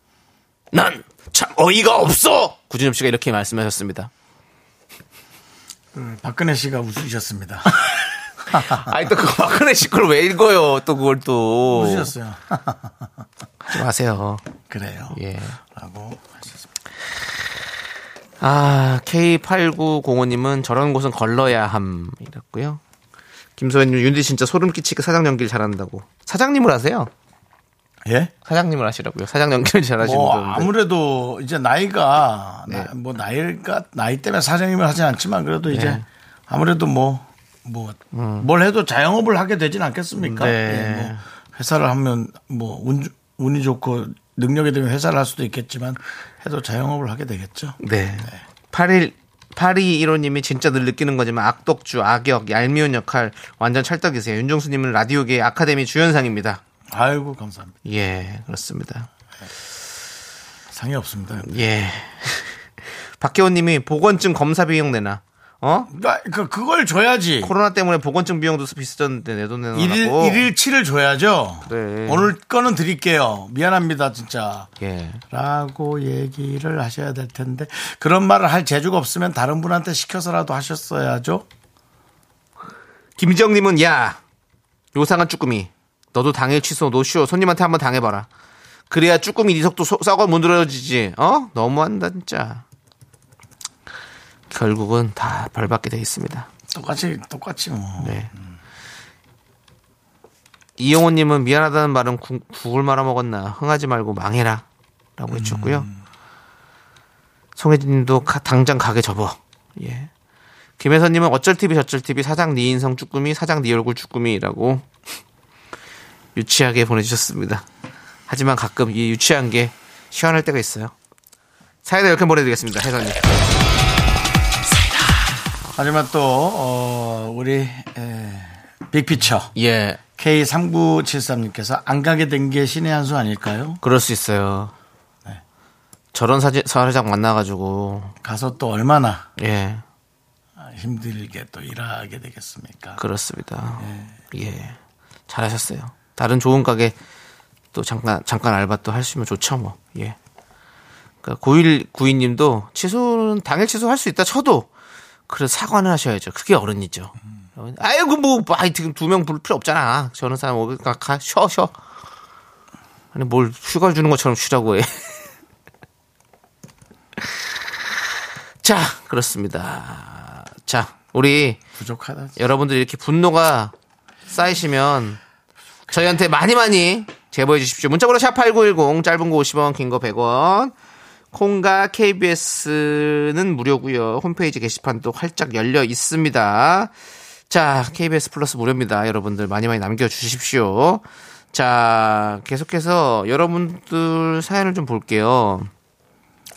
난 참 어이가 없어! 구준엽 씨가 이렇게 말씀하셨습니다. 박근혜 씨가 웃으셨습니다. 아니, 또 그 박근혜 씨 걸 왜 읽어요? 또 그걸 또. 웃으셨어요. 하지 마세요. 그래요. 예. 라고. 아, K8905님은 저런 곳은 걸러야 함. 이랬고요. 김소연님, 윤디 진짜 소름 끼치게 사장 연기를 잘한다고. 사장님을 하세요. 예? 사장님을 하시라고요. 사장 연기를 잘하시는 뭐 분. 데 아무래도 이제 나이가 네. 나, 뭐 나이가 나이 때문에 사장님을 하진 않지만 그래도 이제 네. 음. 아무래도 뭐 뭐 뭘 해도 자영업을 하게 되진 않겠습니까? 네. 예, 뭐 회사를 하면 뭐 운, 운이 좋고 능력이 되면 회사를 할 수도 있겠지만 해도 자영업을 하게 되겠죠. 네. 8일 8215님이 진짜 늘 느끼는 거지만 악덕주, 악역, 얄미운 역할 완전 찰떡이세요. 윤종수님은 라디오계 아카데미 주연상입니다. 아이고 감사합니다. 예, 그렇습니다. 상이 없습니다. 예. 박혜원님이 보건증 검사 비용 내나? 어? 나, 그 그걸 줘야지. 코로나 때문에 보건증 비용도 비슷한데 내 돈 내놔라고. 일일 일일치를 줘야죠. 네. 오늘 거는 드릴게요. 미안합니다 진짜. 예. 라고 얘기를 하셔야 될 텐데 그런 말을 할 재주가 없으면 다른 분한테 시켜서라도 하셨어야죠. 김정님은 야 요상한 쭈꾸미 너도 당일 취소 노쇼 손님한테 한번 당해봐라 그래야 쭈꾸미 니석도 소- 썩어 문드러지지 어 너무한다 진짜 결국은 다 벌받게 돼 있습니다 똑같이 똑같이 뭐. 네 이영호님은 미안하다는 말은 구, 국을 말아먹었나 흥하지 말고 망해라 라고 해주셨고요 송혜진님도 가- 당장 가게 접어 예 김혜선님은 어쩔 TV 저쩔 TV 사장 니 인성 쭈꾸미 사장 니 얼굴 쭈꾸미라고 유치하게 보내주셨습니다. 하지만 가끔 이 유치한 게 시원할 때가 있어요. 사이다 이렇게 보내드리겠습니다. 혜선님. 하지만 또 어, 우리 에, 빅피처 예, K3973님께서 안 가게 된 게 신의 한 수 아닐까요? 그럴 수 있어요. 저런 사진 사회장 만나가지고 가서 또 얼마나 예 힘들게 또 일하게 되겠습니까? 그렇습니다. 예 잘하셨어요. 다른 좋은 가게 또 잠깐 잠깐 알바 또 하시면 좋죠 뭐. 예. 그러니까 9192님도 취소는 당일 취소할 수 있다 쳐도 그래 사과는 하셔야죠. 그게 어른이죠. 아이고 뭐 아이 지금 두 명 부를 필요 없잖아. 저런 사람 오가가 쉬어 쉬어. 아니 뭘 휴가 주는 것처럼 쉬라고 해. 자 그렇습니다. 자 우리 부족하다. 여러분들 이렇게 분노가 쌓이시면 저희한테 많이 많이 제보해 주십시오. 문자번호 샵8910 짧은 거 50원 긴 거 100원 콩과 KBS는 무료고요. 홈페이지 게시판도 활짝 열려 있습니다. 자, KBS 플러스 무료입니다. 여러분들 많이 많이 남겨 주십시오. 자, 계속해서 여러분들 사연을 좀 볼게요.